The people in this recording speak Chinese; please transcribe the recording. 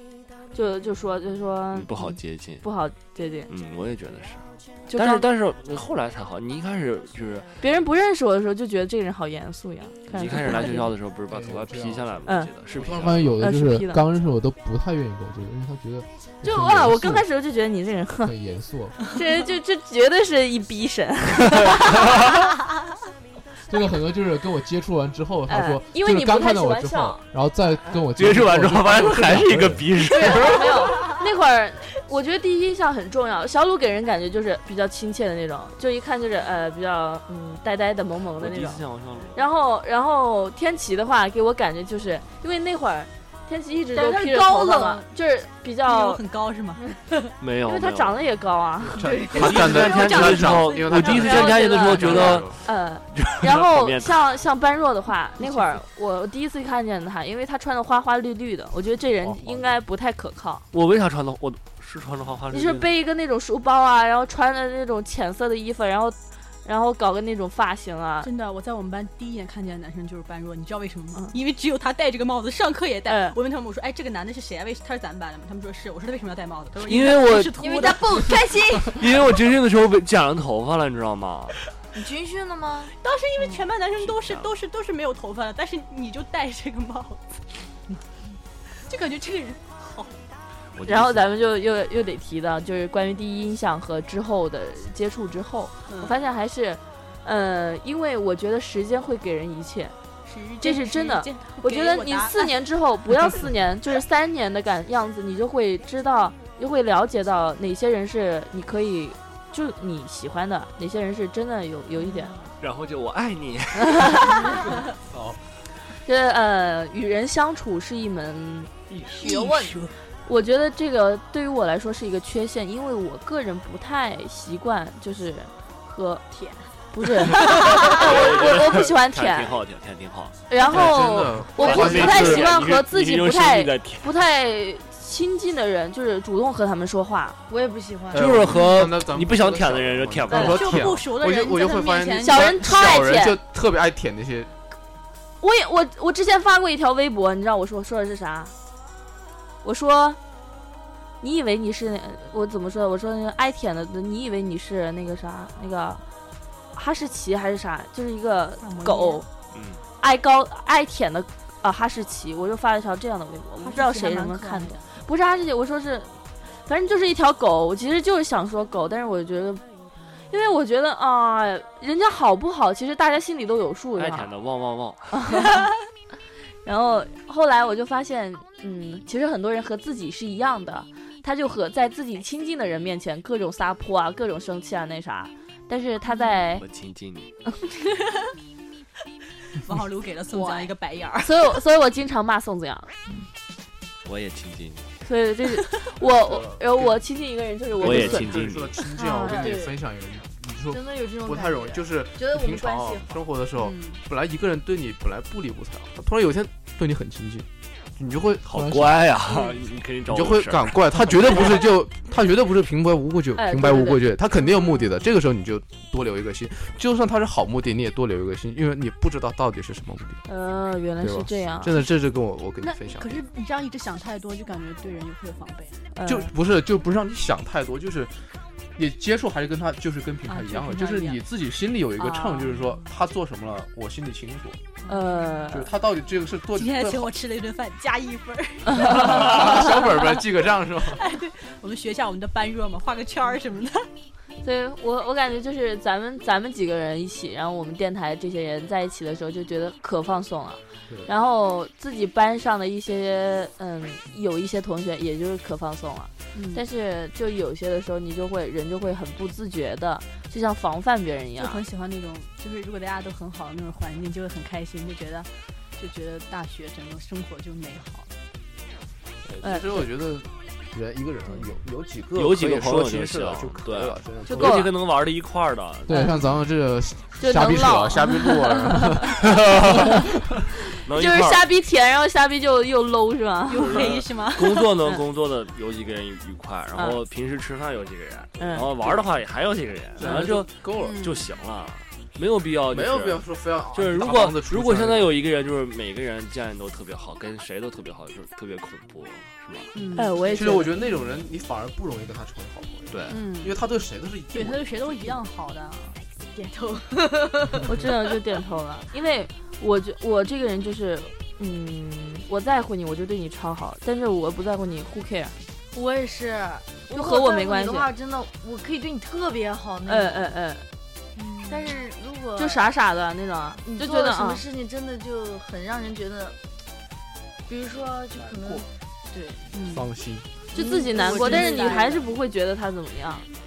就就说就说你不好嗯接近。不好接近，嗯，我也觉得是，就但是刚但是后来才好。你一开始就是别人不认识我的时候就觉得这个人好严肃呀。看嗯你一着开始就来不学好校的时候，不是把头发披下来吗？我记得是我披突下然来发现有的呃就是是批的刚认识我都不太愿意跟我接近，因为他觉得我就很哇，严我肃刚开始就觉得你这人， 哼，很严肃，啊这人就这绝对是一逼神。就是很多就是跟我接触完之后，他哎说，因为就是你刚不太看喜到我欢之笑后，，然后再跟我接触完之后，发现就还两是一个个人鼻屎。对，啊 没有。那会儿我觉得第一印象很重要。小鲁给人感觉就是比较亲切的那种，就一看就是呃比较嗯呆呆的萌萌我的那第一种次。见王小罗，然后，然后天琪的话给我感觉就是因为那会儿天琪一直但都是他披着高头发冷嘛，就是比较，很高是吗？没有，因为他长得也高啊， 他站在天天梯台的时候，上，因为他我第一次站见在天梯的时候觉得，呃，就然旁后边像像般若的话，那会儿我第一次看见他，因为他穿的花花绿绿的，我觉得这人花花绿应该不太可靠。我为啥穿的我是穿的花花绿你绿是的？背一个那种书包啊，然后穿的那种浅色的衣服，然后然后搞个那种发型啊，真的，我在我们班第一眼看见的男生就是般若，你知道为什么吗？嗯因为只有他戴这个帽子，上课也戴。嗯我问他们，我说：“哎，这个男的是谁啊？为他是咱们班的吗？”他们说是。我说他为什么要戴帽子？他说因为为我他是秃因为他的。不开心。因为我军训的时候被剪了头发了，你知道吗？你军训了吗？当时因为全班男生都是嗯是都是都是没有头发的，但是你就戴这个帽子， 就感觉这个人我就然后咱们就又又得提到，就是关于第一印象和之后的接触之后，我嗯发现还是，呃，因为我觉得时间会给人一切。是一件这是真的一件我觉得你四年之后，不要四年，就是三年的感样子，你就会知道，就会了解到哪些人是你可以。就是你喜欢的哪些人是真的有有一点，然后就我爱你，就是呃，与人相处是一门学问我觉得这个对于我来说是一个缺陷，因为我个人不太习惯，就是和舔，不是，我我我不喜欢天舔挺，好，天挺好。然真后的，哦我不我不太习惯你是和自己你是不用太心在舔，不太亲近的人，就是主动和他们说话。我也不喜欢。就是和那咱们你不想舔的人就舔不咱到们说就舔不熟的我就人我就会在他发现面前，小人超爱小人舔就特别爱舔那些，我也我我之前发过一条微博，你知道我说说的是啥？我说，你以为你是我怎么说的？我说那个爱舔的，你以为你是那个啥那个哈士奇还是啥？就是一个萨摩耶狗，嗯，爱高爱舔的啊哈士奇，我就发了一条这样的微博，我不知道谁能看的见。。不是哈士奇，我说是，反正就是一条狗。我其实就是想说狗，但是我觉得，因为我觉得啊、人家好不好，其实大家心里都有数爱的舔嘛。的旺旺旺。然后后来我就发现，嗯，其实很多人和自己是一样的，他就和在自己亲近的人面前各种撒泼啊，各种生气啊，那啥。但是他在嗯我亲亲你，王浩留给了宋子阳一个白眼儿。所以我，所以我经常骂宋子阳。我也亲亲你。所以这 是我我然后我亲近一个人就是我我的也损亲近你你说亲近啊，我跟你分享一个，你说真的有这种不太容易，就是觉得我平们关常啊系生活的时候，嗯，本来一个人对你本来不理不睬，他突然有一天对你很亲近，你就会好，乖呀，嗯你肯定找你就我有会事儿赶怪，他绝对不是 就他绝对不是平白无故就哎平白无故对就，他肯定有目的的。这个时候你就多留一个心，就算他是好目的，你也多留一个心，因为你不知道到底是什么目的。呃，原来对是吧这样。真的，这是跟我我跟你那分享哎可，是你这样一直想太多，就感觉对人有会有防备。呃就不是就不是让你想太多，就是。你接触还是跟他就是跟平常一样啊的，就就是是跟他一样你自己心里有一个秤，啊就是说他做什么了，我心里清楚，呃就是他到底这个是做今天做请我吃了一顿饭，加一分儿。好 小本本记个账是吧？我们学一下我们的般若嘛，画个圈儿什么的。对我，我感觉就是咱们咱们几个人一起，然后我们电台这些人在一起的时候，就觉得可放松了对。然后自己班上的一些，嗯，有一些同学也就是可放松了，但但是就有些的时候，你就会人就会很不自觉的，就像防范别人一就很样。喜欢那种，就是如果大家都很好的那种环境，就会很开心，就觉得就觉得大学整个生活就美好。哎其实我觉得人一个人啊有有几个有几可个以朋友说心就事的行啊就可以了，真的就够尤了其跟能玩到一块儿的，对，像咱们这个就瞎逼扯能唠啊、瞎逼录 啊，能一就块是儿瞎逼甜，然后瞎逼就又 low 是吗？又黑是吗？工作能嗯工作的有几个人愉快，然后平时吃饭有几个人，然嗯，后玩的话也还有几个人，然然后后 就就够了，嗯就行了，没有必要，没有必要。说非要就是如大果方地出如果声现在有一个人，就是每个人见都特别好，跟谁都特别好，就是特别恐怖，是吧？ 嗯哎，我也其觉实得我觉得那种人你反而不容易跟他成为好朋友，对，嗯，因为他对谁都是一对，样他的。对谁都一样好的，点头。我真的就点头了，因为我觉我这个人就是，嗯，我在乎你，我就对你超好，但是我不在乎你，who care？我也是，就和我没关系如果在乎你的话，真的，我可以对你特别好那嗯种。嗯嗯，但是如果就傻傻的那种，嗯你就做觉了得什么啊，事情，真的就很让人觉得，比如说，就可能对，嗯放心，就自己难我过，真但是是你这样还的是不会觉得他怎么样。